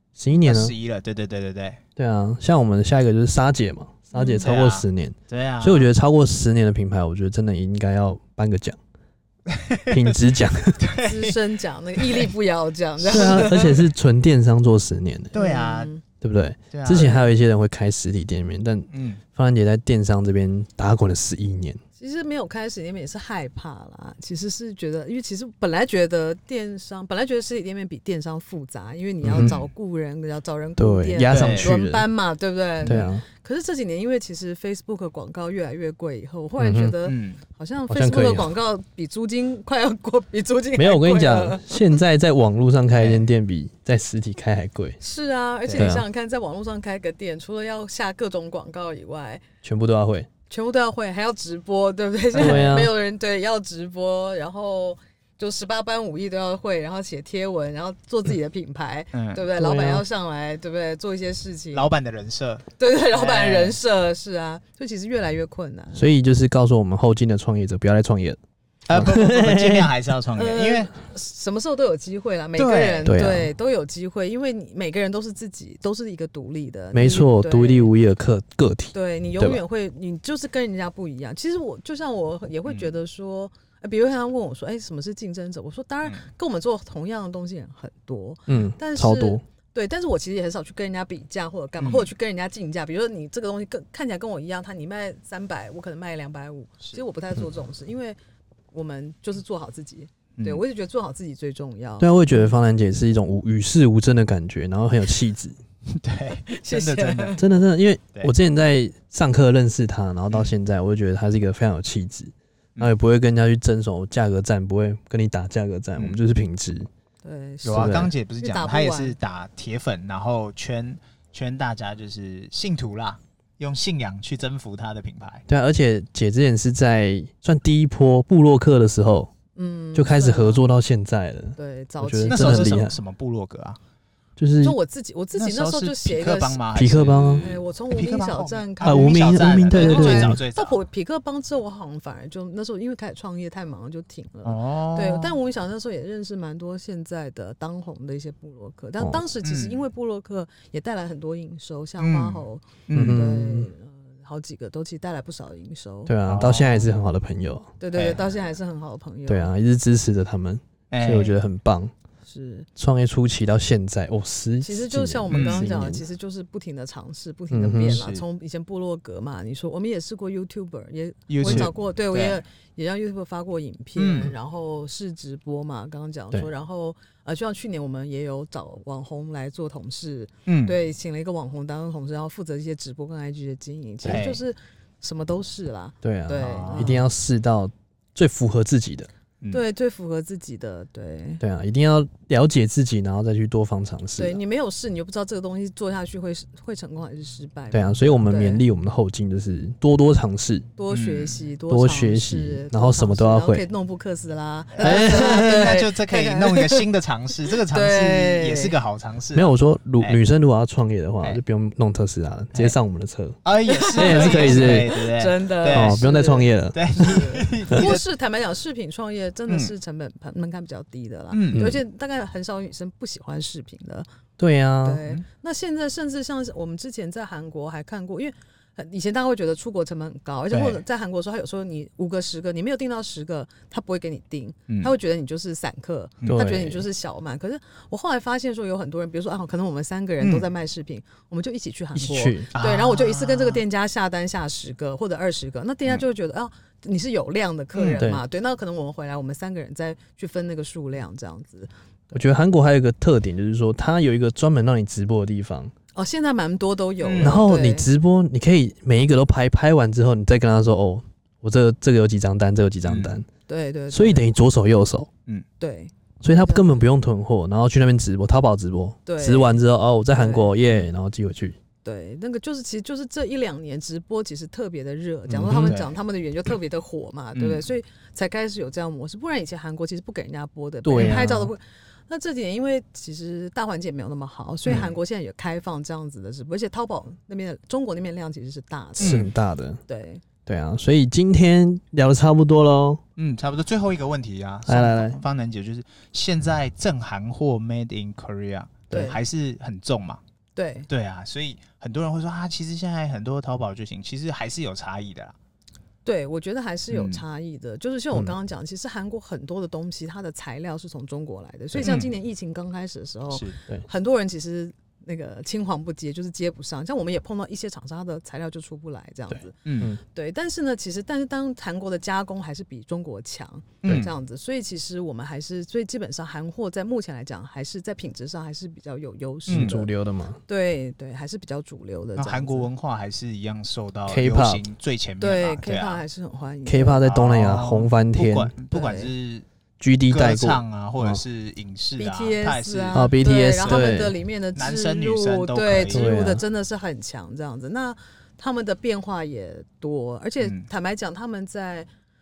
十一年呢十？一了，对对对对对对啊，像我们下一个就是沙姐嘛，沙姐嗯超对过啊十年，对啊！所以我觉得超过十年的品牌，我觉得真的应该要颁 个奖，品质奖。 资深讲那个屹立不摇讲，这对样啊，而且是纯电商做十年的， 对啊，嗯对不对？对啊，之前还有一些人会开实体店面，但嗯，方兰姐在电商这边打滚了十一年，其实没有开始，你们也是害怕啦。其实是觉得，因为其实本来觉得电商，本来觉得实体店面比电商复杂，因为你要嗯找雇人，要找人雇对，店，压对上去轮了，班嘛，对不对？对。啊，可是这几年，因为其实 Facebook 的广告越来越贵，以后我忽然觉得，嗯，好像好像可 Facebook 以啊的广告比租金快要过， 比租金还没有，我跟你贵啊讲了，哎现在在网络上开一间店比在实体开还贵，是啊，而且对你啊想想看，在网络上开个店，除了要下各种广告以外，全部都要会，全部都要会，还要直播，对不对？现对啊在 没有人对要直播，然后就十八般武艺都要会，然后写贴文，然后做自己的品牌，嗯 对不对对？啊老板要上来，对不对？做一些事情，老板的人设，对对，老哎板人设是啊，所以其实越来越困难。所以就是告诉我们后进的创业者不要再创业了，呃，不不不，不尽量还是要创业，呃因为什么时候都有机会啦，每个人对对啊都有机会，因为你每个人都是自己，都是一个独立的，没错，你独立。无业的个个体，呃对你对永吧远会，你就是跟人家不一样。其实我就像我也会觉得说，嗯呃比如他问我说，哎，什么是竞争者？我说，当然嗯跟我们做同样的东西的人很多，嗯但，是超哦多，对，但是我其实也很少去跟人家比价或者干嘛，嗯或者去跟人家竞价。比如说你这个东西跟看起来跟我一样，他你卖三百，我可能卖两百五。是其实我不太做这种嗯事，因为我们就是做好自己。嗯对我一直觉得做好自己最重要。对啊，我也觉得方兰姐是一种无与世无争的感觉，然后很有气质，对，真谢谢的真的，真的真的，因为对我之前在上课认识她，然后嗯到现在，我就觉得她是一个非常有气质，然后也不会跟人家去争什么价格战，不会跟你打价格战，嗯我们就是品质。对，是有啊，对刚姐不是因为打讲不她也完是打铁粉，然后圈圈大家就是信徒啦，用信仰去征服她的品牌，对啊，而且姐之前是在算第一波布洛克的时候嗯，就开始是啊合。作到现在了，对，早我觉期得那真时的候很厉是什害么什么部落格啊？就是就我自己，我自己那时时候就是写匹一克个，帮吗？还匹克是帮啊哎，我从哎无匹克名帮小后站面开啊始啊，无名小站无名啊对对对最对早最到早匹匹克帮之后，我好像反而就那时候因为开始创业太忙，就停了。哦对，但我想那时候也认识蛮多现在的当红的一些部落客，哦但当时其实因嗯为部落客也带来很多营收，像嗯花猴，嗯对，嗯呃，好几个都其实带来不少营收。对啊哦，到现在也是很好的朋友，对对对哎到现在还是很好的朋友。对，啊，一直支持着他们，哎所以我觉得得很棒。是，创业初期到现在，哦，十其实就像我们嗯刚刚讲的，十几其实就是不停的尝试，不停的嗯哼变啦。是从以前部落格嘛，你说我们也试过 YouTuber，也我也 YouTube 找过，对我对也也让 YouTube 发过影片，嗯然后是直播嘛，刚刚讲对说，然后呃，就像去年我们也有找网红来做同事，嗯，对，请了一个网红当同事，然后负责一些直播跟 IG 的经营，其实对就是什么都是啦，对啊，对嗯啊，一定要试到最符合自己的。嗯对最符合自己的，对。对啊，一定要了解自己，然后再去多方尝试啊。对你没有试，你就不知道这个东西做下去会会成功还是失败嘛。对啊，所以我们对勉励我们的后进就是多多尝试。多学习，嗯多多学尝习试然后什么都要多尝试然后会可以弄部克 斯啦。 哎，那 对就这可以弄一个新的尝试，这个尝试对也是个好尝试啊。没有我说，如哎女生如果要创业的话，哎就不用弄特斯拉了，直接上我们的车啊，也是哎也是可以是对对对真的对哦，不用再创。业了。对，是 不过的是坦白讲，饰品创业真的嗯是成本门槛比较低的啦。嗯嗯，而且大概很少女生不喜欢饰品的，对啊，对。那现在甚至像是我们之前在韩国还看过，因为呃以前大家会觉得出国成本很高，而且对或者在韩国的时候，他有时候你五个十个，你没有订到十个，他不会给你订，嗯他会觉得你就是散客，嗯对他觉得你就是小卖。可是我后来发现说，有很多人，比如说啊，可能我们三个人都在卖饰品，我们就一起去韩嗯一起国，去，啊对，然后我就一次跟这个店家下单下十个或者二十个，那店家就会觉得、嗯啊，你是有量的客人嘛，对，那可能我们回来我们三个人再去分那个数量这样子，我觉得韩国还有一个特点，就是说它有一个专门让你直播的地方，哦，现在蛮多都有了。嗯然后对你直播，你可以每一个都拍，拍完之后你再跟他说，哦，我这个这个有几张单，这个有几嗯张单，对对，所以等于左手右手，对所以他根本不用囤货，然后去那边直播，淘宝直播，对直完之后，哦，我在韩国耶，然后寄回去，对，那个就是其实就是这一两年直播其实特别的热，讲嗯说哼他们对讲他们的语言就特别的火嘛，嗯对不对？所以才开始有这样模式，不然以前韩国其实不给人家播的，对别人啊拍照都不。那这几年因为其实大环境也没有那么好，所以嗯韩国现在也开放这样子的直播，而且淘宝那边的中国那边量其实是大的，嗯是很大的。对，对啊，所以今天聊的差不多喽。嗯，差不多。最后一个问题啊，来来来方方楠姐就是现在正韩货 Made in Korea 对还是很重嘛？对，对啊，所以很多人会说啊，其实现在很多淘宝剧情其实还是有差异的啊啦。对，我觉得还是有嗯差异的。就是像我嗯刚刚讲，其实韩国很多的东西，它的材料是从中国来的，所以像嗯今年疫情刚开始的时候，是，很多人其实那个青黄不接，就是接不上。像我们也碰到一些厂商，它的材料就出不来这样子。嗯对，但是呢，其实但是当韩国的加工还是比中国强，嗯，这样子，所以其实我们还是，所以基本上韩货在目前来讲，还是在品质上还是比较有优势的。嗯主流的嘛，对对，还是比较主流的那这样子。韩国文化还是一样受到 K-pop 流行最前面对嘛，对 K-pop 啊。还是很欢迎的。 ，K-pop 在东南亚哦红翻不天管不管是，GD 歌带过，唱啊，或者是影视啊，它也 BTS 是啊，哦对 BTS 然后他们对的里面的男植生女入生都对可以植入对啊的真的是很强，这样子。那他们的变化也多，而且嗯坦白讲，他们在